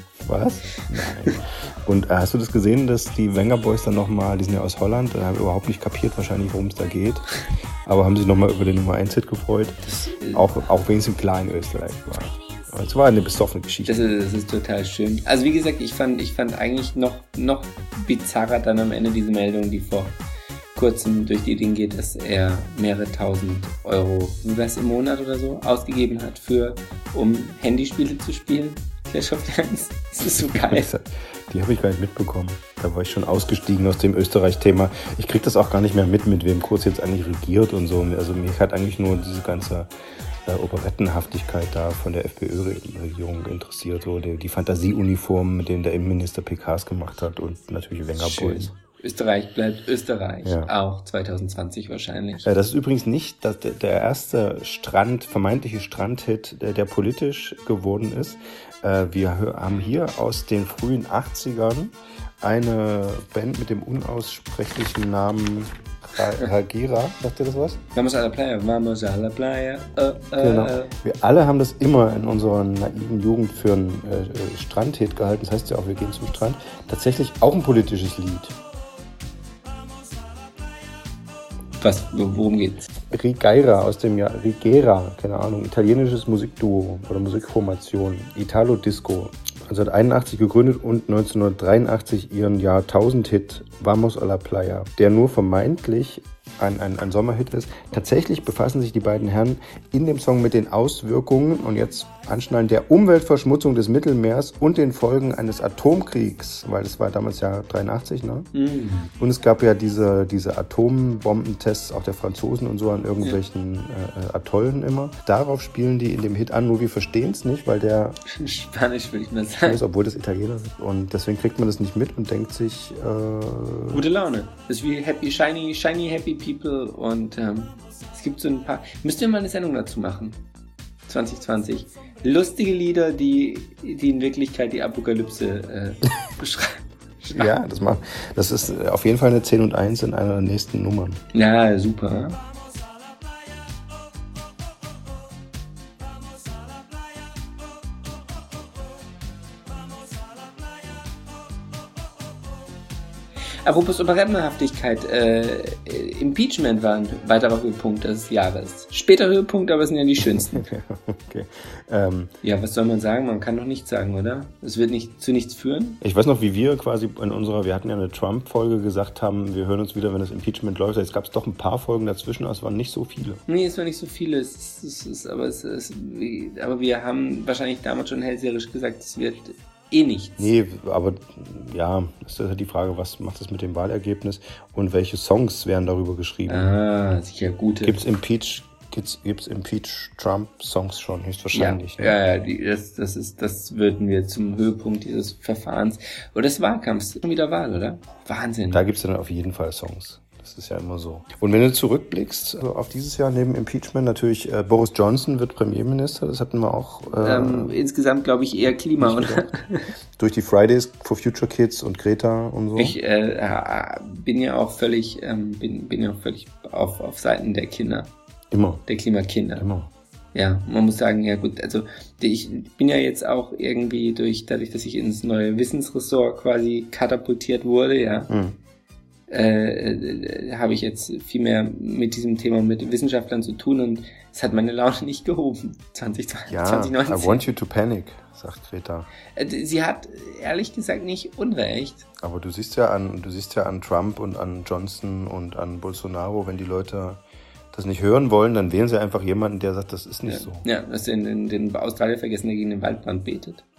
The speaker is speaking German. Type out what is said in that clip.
Was? Nein. Und äh, hast du das gesehen, dass die Wenger Boys dann nochmal, die sind ja aus Holland, äh, haben überhaupt nicht kapiert wahrscheinlich, worum es da geht, aber haben sich nochmal über den Nummer 1 Hit gefreut, auch, auch wenn es im kleinen Österreich war. Aber es war eine besoffene Geschichte. Das ist, das ist total schön. Also wie gesagt, ich fand, ich fand eigentlich noch, noch bizarrer dann am Ende diese Meldung, die vor kurzem durch die Dinge geht, dass er mehrere tausend Euro, wie was im Monat oder so, ausgegeben hat für, um Handyspiele zu spielen. Clash. Das ist so geil. Die habe ich gar nicht mitbekommen. Da war ich schon ausgestiegen aus dem Österreich-Thema. Ich krieg das auch gar nicht mehr mit, mit wem Kurz jetzt eigentlich regiert und so. Also mich hat eigentlich nur diese ganze äh, Operettenhaftigkeit da von der FPÖ-Regierung interessiert. So die, die Fantasieuniformen, mit denen der Innenminister PKs gemacht hat und natürlich Wenger Schön. Boys. Österreich bleibt Österreich. Ja. Auch 2020 wahrscheinlich. Äh, Das ist übrigens nicht das, der erste Strand, vermeintliche Strandhit, der, der politisch geworden ist. Äh, Wir haben hier aus den frühen 80ern eine Band mit dem unaussprechlichen Namen Ra- Hagera. Sagt ihr das was? Vamos a la playa, vamos a la playa. Äh, äh, Genau. Wir alle haben das immer in unserer naiven Jugend für einen äh, äh, Strandhit gehalten. Das heißt ja auch, wir gehen zum Strand. Tatsächlich auch ein politisches Lied. Was, worum geht's? Rigeira aus dem Jahr, Rigera, keine Ahnung, italienisches Musikduo oder Musikformation, Italo Disco. 1981 gegründet und 1983 ihren Jahrtausend-Hit Vamos a la Playa, der nur vermeintlich ein, ein, ein Sommerhit ist. Tatsächlich befassen sich die beiden Herren in dem Song mit den Auswirkungen und jetzt anschneiden der Umweltverschmutzung des Mittelmeers und den Folgen eines Atomkriegs, weil das war damals ja 83, ne? Mhm. Und es gab ja diese, diese Atombombentests auch der Franzosen und so an irgendwelchen äh, Atollen immer. Darauf spielen die in dem Hit an, nur wir verstehen es nicht, weil der Spanisch würde ich mal sagen. ist, obwohl das Italiener sind. Und deswegen kriegt man das nicht mit und denkt sich, äh, Gute Laune. Das ist wie Happy, Shiny, Shiny Happy People und ähm, es gibt so ein paar. Müsst ihr mal eine Sendung dazu machen? 2020. Lustige Lieder, die, die in Wirklichkeit die Apokalypse äh, beschreiben. ja, das, macht, das ist auf jeden Fall eine 10 und 1 in einer der nächsten Nummern. Ja, super. Apropos Operettenhaftigkeit, äh, Impeachment war ein weiterer Höhepunkt des Jahres. Später Höhepunkt, aber es sind ja die schönsten. okay. Ähm, ja, was soll man sagen? Man kann doch nichts sagen, oder? Es wird nicht zu nichts führen. Ich weiß noch, wie wir quasi in unserer, wir hatten ja eine Trump-Folge gesagt haben, wir hören uns wieder, wenn das Impeachment läuft. Jetzt gab es doch ein paar Folgen dazwischen, aber es waren nicht so viele. Nee, es waren nicht so viele. Es ist, es ist, aber, es ist, aber wir haben wahrscheinlich damals schon hellseherisch gesagt, es wird eh nichts. Nee, aber ja, ist halt die Frage, was macht das mit dem Wahlergebnis und welche Songs werden darüber geschrieben? Ah, sicher gute. Gibt's Impeach, gibt's, gibt's Impeach Trump Songs schon, höchstwahrscheinlich. Ja, ne? ja, ja die, das, das ist, das würden wir zum Höhepunkt dieses Verfahrens oder des Wahlkampfs schon wieder Wahl, oder? Wahnsinn. Da gibt's dann auf jeden Fall Songs. Das ist ja immer so. Und wenn du zurückblickst also auf dieses Jahr neben Impeachment, natürlich äh, Boris Johnson wird Premierminister, das hatten wir auch. Äh, ähm, insgesamt glaube ich eher Klima, oder? Durch die Fridays for Future Kids und Greta und so. Ich äh, bin ja auch völlig, ähm, bin, bin ja auch völlig auf, auf Seiten der Kinder. Immer. Der Klimakinder. Immer. Ja, man muss sagen, ja gut, also ich bin ja jetzt auch irgendwie durch, dadurch, dass ich ins neue Wissensressort quasi katapultiert wurde, ja. Mhm äh, äh, habe ich jetzt viel mehr mit diesem Thema mit Wissenschaftlern zu tun und es hat meine Laune nicht gehoben. 2020, ja, 2019. I want you to panic, sagt Greta. Äh, Sie hat ehrlich gesagt nicht Unrecht. Aber du siehst ja an, du siehst ja an Trump und an Johnson und an Bolsonaro, wenn die Leute das nicht hören wollen, dann wählen sie einfach jemanden, der sagt, das ist nicht ja, so. Ja, dass den, den, den Australier vergessen, der gegen den Waldbrand betet.